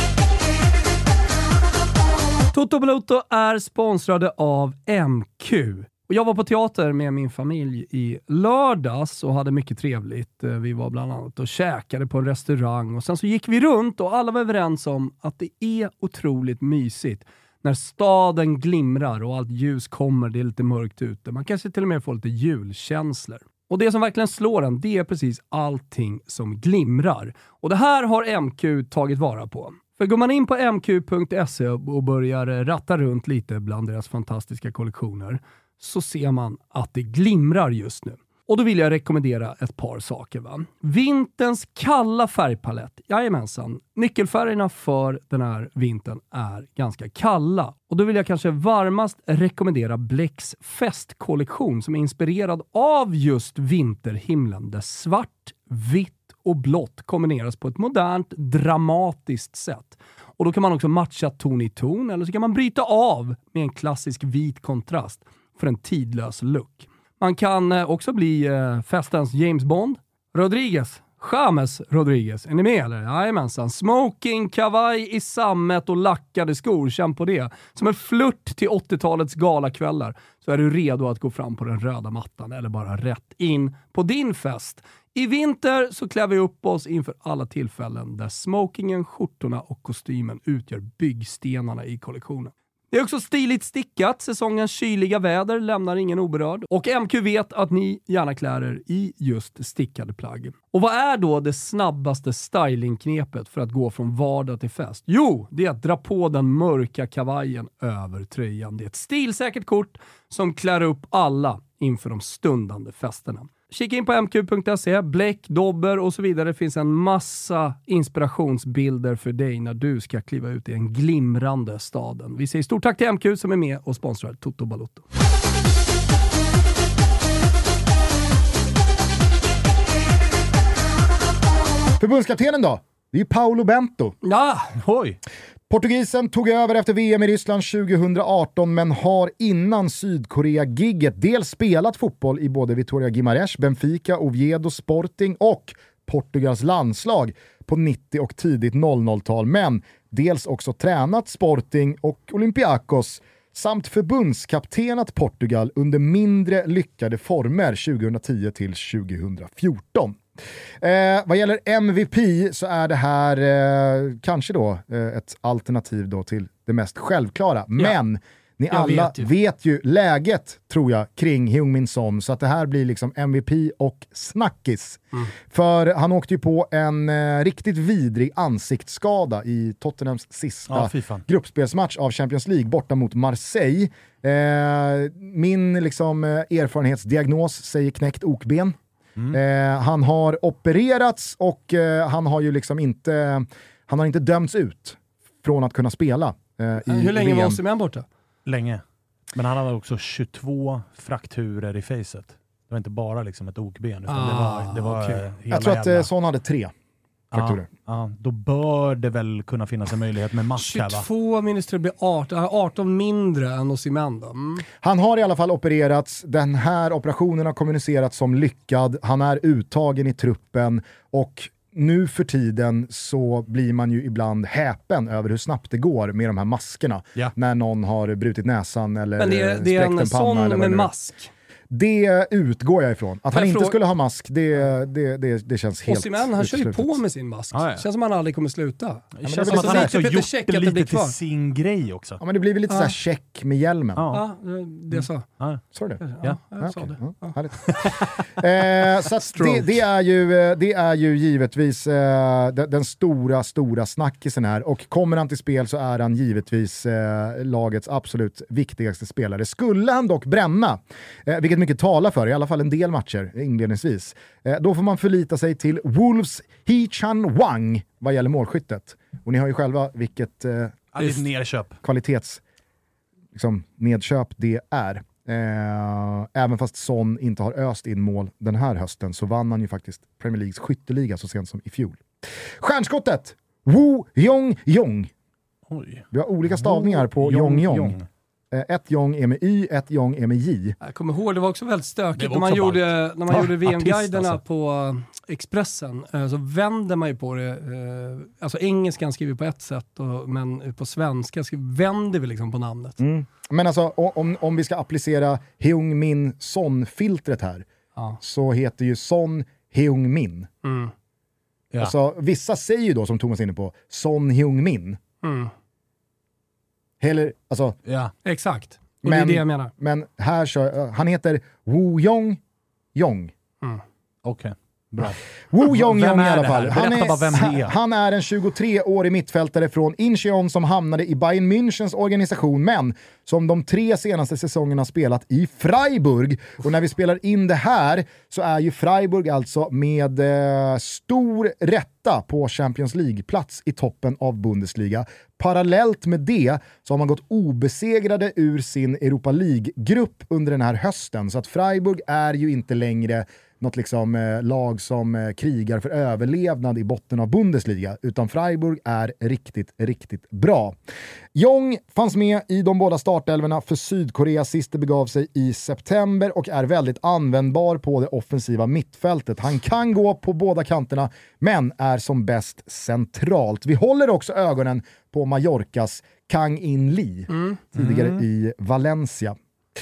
Toto Bluto är sponsrade av MQ. Och jag var på teater med min familj i lördags och hade mycket trevligt. Eh, vi var bland annat och käkade på en restaurang och sen så gick vi runt och alla var överens om att det är otroligt mysigt när staden glimrar och allt ljus kommer, det är lite mörkt ute. Man kanske till och med får lite julkänslor. Och det som verkligen slår en, det är precis allting som glimrar. Och det här har MQ tagit vara på. För går man in på mq.se och börjar eh, ratta runt lite bland deras fantastiska kollektioner så ser man att det glimrar just nu. Och då vill jag rekommendera ett par saker. Va? Vinterns kalla färgpalett. Jajamensan. Nyckelfärgerna för den här vintern är ganska kalla. Och då vill jag kanske varmast rekommendera Blecks festkollektion som är inspirerad av just vinterhimlen där svart, vitt och blått kombineras på ett modernt, dramatiskt sätt. Och då kan man också matcha ton i ton, eller så kan man bryta av med en klassisk vit kontrast för en tidlös look. Man kan eh, också bli eh, festens James Bond. Rodriguez. James Rodriguez. Är ni med eller? Jajamensan. Smoking, kavaj i sammet och lackade skor. Känn på det. Som en flört till 80-talets galakvällar så är du redo att gå fram på den röda mattan eller bara rätt in på din fest. I vinter så klär vi upp oss inför alla tillfällen där smokingen, skjortorna och kostymen utgör byggstenarna i kollektionen. Det är också stiligt stickat, säsongens kyliga väder lämnar ingen oberörd. Och MQ vet att ni gärna klär er i just stickade plagg. Och vad är då det snabbaste stylingknepet för att gå från vardag till fest? Jo, det är att dra på den mörka kavajen över tröjan. Det är ett stilsäkert kort som klär upp alla inför de stundande festerna. Kika in på mq.se, bläck, dobber och så vidare. Det finns en massa inspirationsbilder för dig när du ska kliva ut i den glimrande staden. Vi säger stort tack till MQ som är med och sponsrar Toto Balotto. Förbundskaptenen då? Det är ju Paolo Bento. Ja, Oj! Portugisen tog över efter VM i Ryssland 2018 men har innan Sydkorea-gigget dels spelat fotboll i både Vitoria Guimarães, Benfica, Oviedo, Sporting och Portugals landslag på 90 och tidigt 00-tal, men dels också tränat Sporting och Olympiakos samt förbundskaptenat Portugal under mindre lyckade former 2010 till 2014. Eh, vad gäller MVP så är det här eh, kanske då eh, ett alternativ då till det mest självklara. Men ni Jag alla vet ju. vet ju läget, tror jag, kring Heung-Min Son, så att det här blir liksom MVP och snackis. Mm. För han åkte ju på en eh, riktigt vidrig ansiktsskada i Tottenhams sista Ja, gruppspelsmatch av Champions League borta mot Marseille. Eh, min liksom, eh, erfarenhetsdiagnos säger knäckt okben. Eh, han har opererats och eh, han har ju liksom inte, han har inte dömts ut från att kunna spela eh, i hur länge var VM. Osimhen borta? Länge. Men han hade också 22 frakturer i facet. Det var inte bara liksom ett okben, utan det Ah, var, det var eh, hela Jag tror att jävla... eh, Son hade tre frakturer. Ja, ja, då bör det väl kunna finnas en möjlighet med mask här va? 22 minus 3 blir 18, ja, 18 mindre än Osimhen. Mm. Han har i alla fall opererats, den här operationen har kommunicerats som lyckad, han är uttagen i truppen och nu för tiden så blir man ju ibland häpen över hur snabbt det går med de här maskerna. Ja. När någon har brutit näsan eller Men det är, det är spräckt en sån med mask. Det utgår jag ifrån. Att han inte skulle ha mask, det, det, det, det känns helt Osimhen, han kör ju på med sin mask. Ja, ja. Känns som han aldrig kommer sluta. Det känns som att han också gjort Cech det att det blir lite till sin grej också. Ja, men det blir väl lite Ja. såhär check med hjälmen. Ja. Ja, det så. Ja. Sa du det? Ja, Ja. jag sa det. ja, härligt. eh, så det, är ju, eh, det är ju givetvis eh, den, den stora, stora snackisen här. Och kommer han till spel så är han givetvis eh, lagets absolut viktigaste spelare. Skulle han dock bränna, eh, vilket mycket talar för, i alla fall en del matcher inledningsvis, eh, då får man förlita sig till Wolves Hee Chan Wang vad gäller målskyttet. Och ni har ju själva vilket eh, Ja, kvalitets liksom, nedköp det är. Eh, även fast Son inte har öst in mål den här hösten så vann han ju faktiskt Premier Leagues skytteliga så sent som i fjol. Stjärnskottet! Woo Yong Yong. Oj. Vi har olika stavningar på Yong Yong. Eh, ett Yong är med Y, ett Yong är med J. Jag kommer ihåg, det var också väldigt stökigt när man gjorde, när man Ja, gjorde VM-guiderna artist, på eh, Expressen. eh, Så vänder man ju på det. Alltså engelskan skriver på ett sätt, och, men på svenska skriver, vänder vi liksom på namnet. Mm. Men alltså om, om vi ska applicera Heung Min Son-filtret här Ja. så heter ju Son Heung Min. Mm. Ja. Alltså, vissa säger ju då, som Thomas är inne på, Son Heung Min. Mm. Eller, alltså, ja. Exakt. Och Men- det är det jag menar. Men här kör, uh, han heter Woo Yong Yong. Okej. Bra. Woo Yong Vem Yong i är alla fall. Han det är. han är en 23-årig mittfältare från Incheon som hamnade i Bayern Münchens organisation, men som de tre senaste säsongerna spelat i Freiburg. Och när vi spelar in det här så är ju Freiburg alltså med eh, stor etta på Champions League-plats i toppen av Bundesliga. Parallellt med det så har man gått obesegrade ur sin Europa League-grupp under den här hösten. Så att Freiburg är ju inte längre något liksom, eh, lag som eh, krigar för överlevnad i botten av Bundesliga, utan Freiburg är riktigt, riktigt bra. Jong fanns med i de båda startelverna för Sydkorea sist det begav sig i september och är väldigt användbar på det offensiva mittfältet. Han kan gå på båda kanterna, men är som bäst centralt. Vi håller också ögonen på Mallorcas Kang In Lee, tidigare i Valencia.